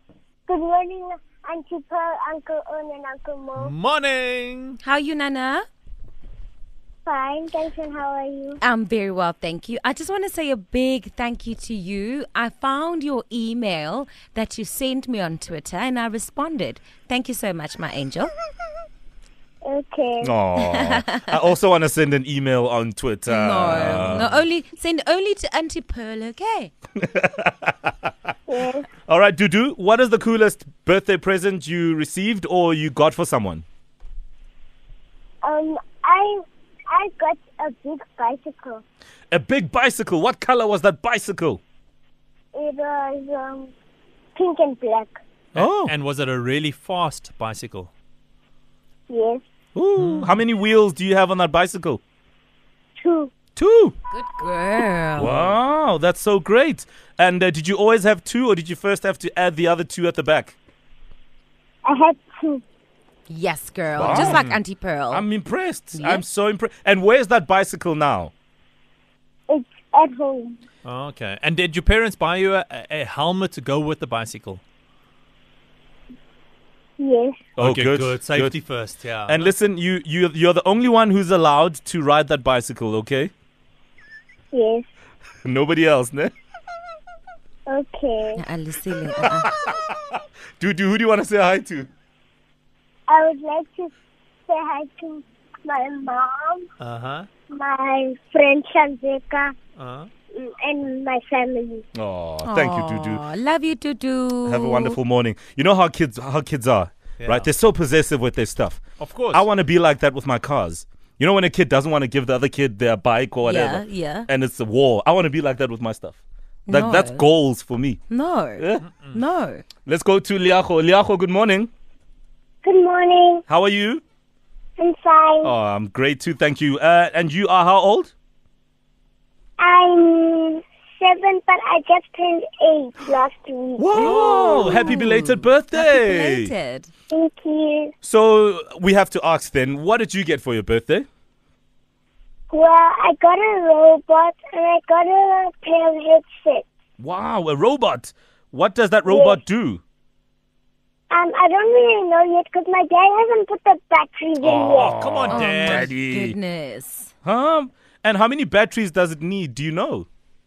Good morning, Auntie Pearl, Uncle On, and Uncle Mm. Mo. Morning. How are you, Nana? Fine, thanks, and how are you? I'm very well, thank you. I just want to say a big thank you to you. I found your email that you sent me on Twitter and I responded. Thank you so much, my angel. Okay. Aww. I also want to send an email on Twitter. Uh. no, no, only send only to Auntie Pearl, okay? Yes. All right, Dudu, what is the coolest birthday present you received or you got for someone? Um, I I got a big bicycle. A big bicycle. What color was that bicycle? It was um, pink and black. Oh. And was it a really fast bicycle? Yes. Hmm. Ooh. How many wheels do you have on that bicycle? Two. Two. Good girl. Wow, that's so great. And uh, did you always have two or did you first have to add the other two at the back? I had two. Yes, girl. Wow. Just like Auntie Pearl. I'm impressed. Oh. Yeah. I'm so impressed. And where's that bicycle now? It's at home. Oh, Okay. And did your parents buy you a, a helmet to go with the bicycle? Yes. okay, Safety first, yeah. Oh, And listen, you you you're the only one who's allowed to ride that bicycle, okay? Yes. Nobody else, ne? Okay. Uh, Lucille, uh-uh. Dudu, who do you want to say hi to? I would like to say hi to my mom, uh-huh. my friend Shanzeka, Uh-huh. and my family. Oh, thank you, Dudu. Aw, Love you, Dudu. Have a wonderful morning. You know how kids how kids are, Yeah. right? They're so possessive with their stuff. Of course. I want to be like that with my cars. You know when a kid doesn't want to give the other kid their bike or Yeah, whatever, yeah. and it's a war. I want to be like that with my stuff. Like No. that's goals for me. Eh? No. No. Let's go to Liacho. Liacho, good morning. Good morning. How are you? I'm fine. Oh, I'm great too. Thank you. Uh, and you are how old? I'm seven, but I just turned eight last week. Whoa! Oh, Happy belated birthday. Mm. Belated. Thank you. So we have to ask then, what did you get for your birthday? Well, I got a robot and I got a pair of headsets. Wow, a robot. What does that robot do? Um, I don't really know yet because my dad hasn't put the batteries in Oh, yet. come on, Oh, Dad. my Daddy. goodness. Huh? And how many batteries does it need? Do you know?